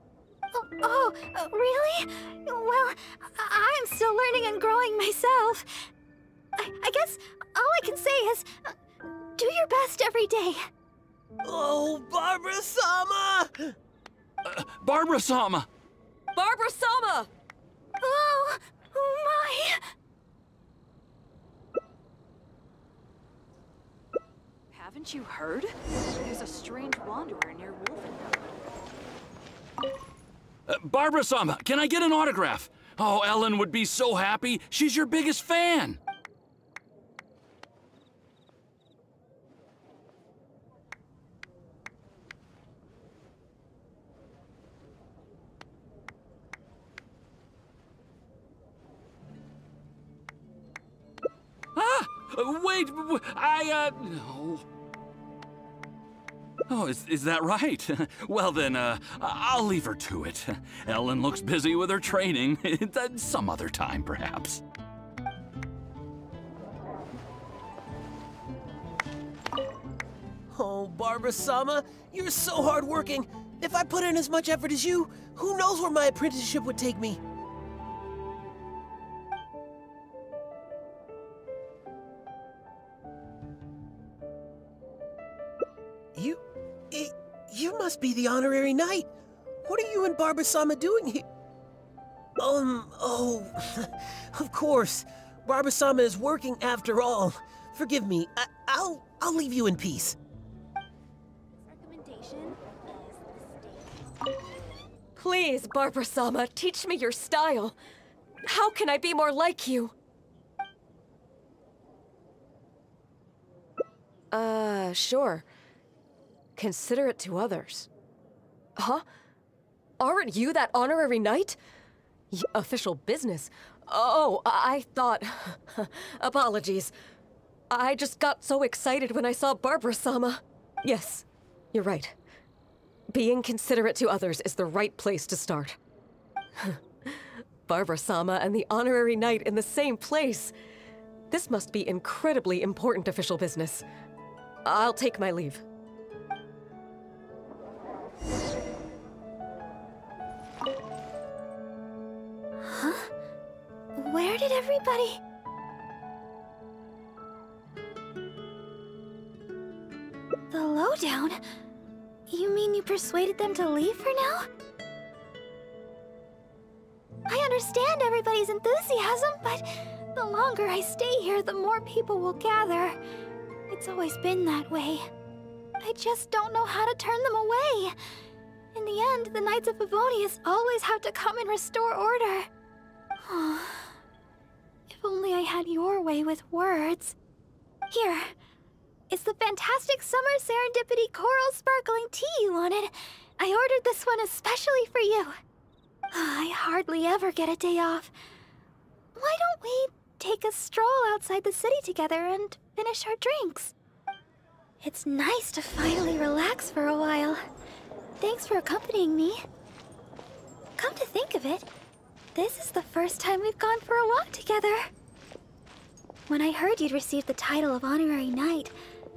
Oh, oh uh, really? Well, I I'm still learning and growing myself. I, I guess all I can say is uh, do your best every day. Oh, Barbara Sama! Uh, Barbara Sama! Barbara Sama! Oh, oh my! Haven't you heard? There's a strange wanderer near Wolfenbelt. Uh, Barbara Sama, can I get an autograph? Oh, Ellen would be so happy. She's your biggest fan. Ah! Wait, I, uh, no. Oh, is, is that right? well then, uh, I'll leave her to it. Ellen looks busy with her training. Some other time, perhaps. Oh, Barbara Sama, you're so hardworking. If I put in as much effort as you, who knows where my apprenticeship would take me? Must be the honorary knight. What are you and Barbara Sama doing here? Um, oh, of course. Barbara Sama is working after all. Forgive me. I, I'll, I'll leave you in peace. Recommendation is the. Please, Barbara Sama, teach me your style. How can I be more like you? Uh, sure. Consider it to others. Huh? Aren't you that honorary knight? Y- official business? Oh, I I thought. Apologies. I just got so excited when I saw Barbara Sama. Yes, you're right. Being considerate to others is the right place to start. Barbara Sama and the honorary knight in the same place. This must be incredibly important official business. I'll take my leave. Where did everybody... The lowdown? You mean you persuaded them to leave for now? I understand everybody's enthusiasm, but the longer I stay here, the more people will gather. It's always been that way. I just don't know how to turn them away. In the end, the Knights of Favonius always have to come and restore order. Oh. If only I had your way with words. Here. It's the fantastic summer serendipity coral sparkling tea you wanted. I ordered this one especially for you. I hardly ever get a day off. Why don't we take a stroll outside the city together and finish our drinks? It's nice to finally relax for a while. Thanks for accompanying me. Come to think of it, this is the first time we've gone for a walk together. When I heard you'd received the title of honorary knight,